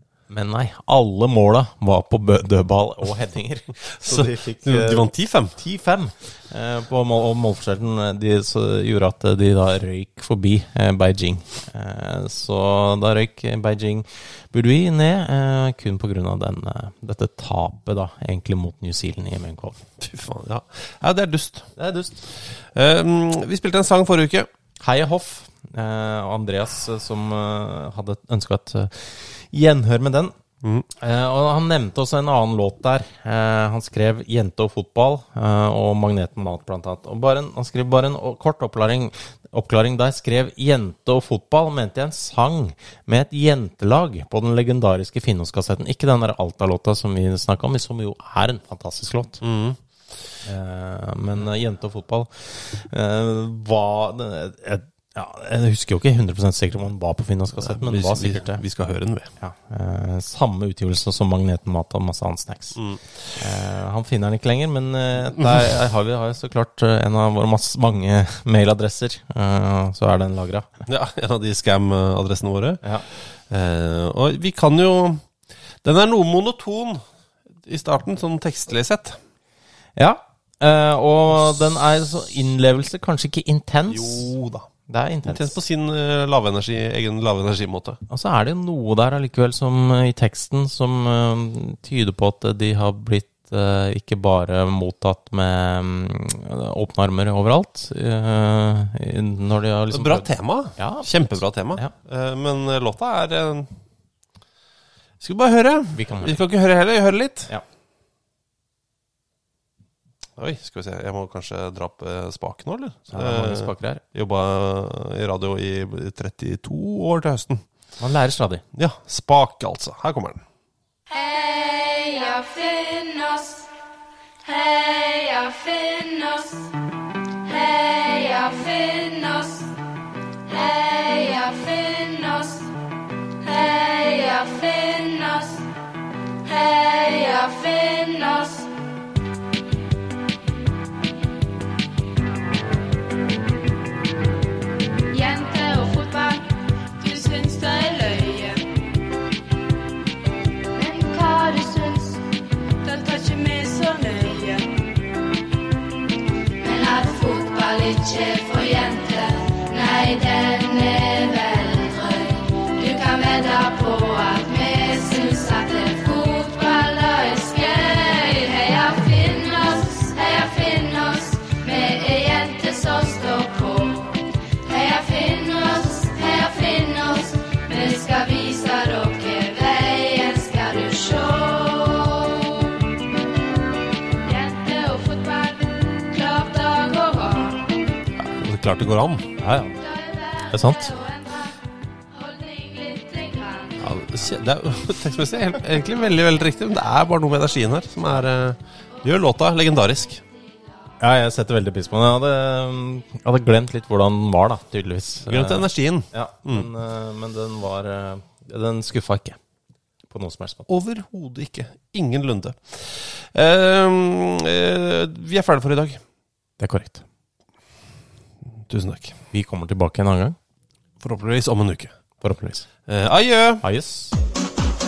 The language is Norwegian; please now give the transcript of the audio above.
Men nei, alle måla var på bø- dødball og headinger. Så de fikk eh, De, de vant 10-5. 10-5 eh, på mål, og målforskjellen. eh, De, så gjorde at eh, de da røyk forbi eh, Beijing. Eh, så da røyk Beijing Budui ned, eh, kun pga. Eh, dette tapet da, egentlig mot New Zealand i MNK. Fy faen, ja. ja, det er dust. Det er dust. Eh, vi Ehm, spilte en sang forrige uke Heie Hoff. Eh, og Andreas, eh, som eh, hadde ønska et eh, gjenhør med den. Eh, og han nevnte også en annen låt der. Eh, han skrev 'Jente og fotball' eh, og 'Magneten mat', blant annet. Og bare en, han skrev bare en o- kort oppklaring, oppklaring der. Skrev 'Jente og fotball', mente jeg en sang med et jentelag på den legendariske Finnåskassetten. Ikke den der Alta-låta som vi snakka om, som jo er en fantastisk låt. Eh, men eh, jente og fotball eh, var jeg, ja, jeg husker jo ikke 100 sikkert om han var på Finnmarkskassetten, men Nei, det var vi- sikkert det. vi skal høre den, vi. Ja, eh, samme utgivelse som Magneten Mat og masse annen snacks. Mm. Eh, han finner den ikke lenger, men eh, der har vi har jo så klart eh, en av våre masse, mange mailadresser. eh, så er den lagra. Ja, en av de scam-adressene våre. Ja. Eh, og vi kan jo Den er noe monoton i starten, sånn tekstlig sett. Ja, eh, og den er så innlevelse, kanskje ikke intens. Jo da. Det er intens. Intens på sin eh, lavenergi, egen lavenergimåte. Og så er det noe der allikevel som eh, i teksten som eh, tyder på at de har blitt eh, ikke bare mottatt med mm, åpne armer overalt. eh, i- når de har liksom Bra prøvd- tema. Ja, Kjempebra tema. Eh, men eh, låta er eh, Skal vi bare høre? Vi kan høre. skal ikke høre heller, vi hører litt. Ja. Oi, skal vi se. Jeg må kanskje dra opp eh, spaken nå, eller? Ja, det er mange Eh, spaker her. Jobba i radio i 32 år til høsten. Man lærer stadig. Ja. Spak, altså. Her kommer den. Heia Finnås, heia Finnås, heia Finnås, heia Finnås, heia Finnås, heia Finnås. Jente og fotball, du syns det er løye. Men hva du syns, den tar ikke med så nøye. Men at fotball ikke er for jenter, nei, den er vel drøy. Du kan vedde på at vi syns at det er fotball da er skøy. Heia Finn oss, heia Finn oss, vi er jenter som står på. Heia Finn oss, heia Finn oss, vi skal vise dere veien, skal du sjå. Jente og fotball, klar dag og vår. Klart det går an. Ja, ja. Det er sant. Ja, det kje- det er jo tekstmessig helt- egentlig veldig veldig riktig, men det er bare noe med energien her som er eh, Gjør låta legendarisk. Ja, jeg setter veldig pris på den. Jeg hadde, mm, hadde glemt litt hvordan den var, da, tydeligvis. Glemt Eh, energien. Ja, men, eh, men den var eh, Den skuffa ikke på noe som helst måte. Overhodet ikke. Ingenlunde. Ehm, eh, vi er ferdige for i dag. Det er korrekt. Tusen takk. Vi kommer tilbake en annen gang. Forhåpentligvis om en uke. Forhåpentligvis. Eh, adjø! Adios.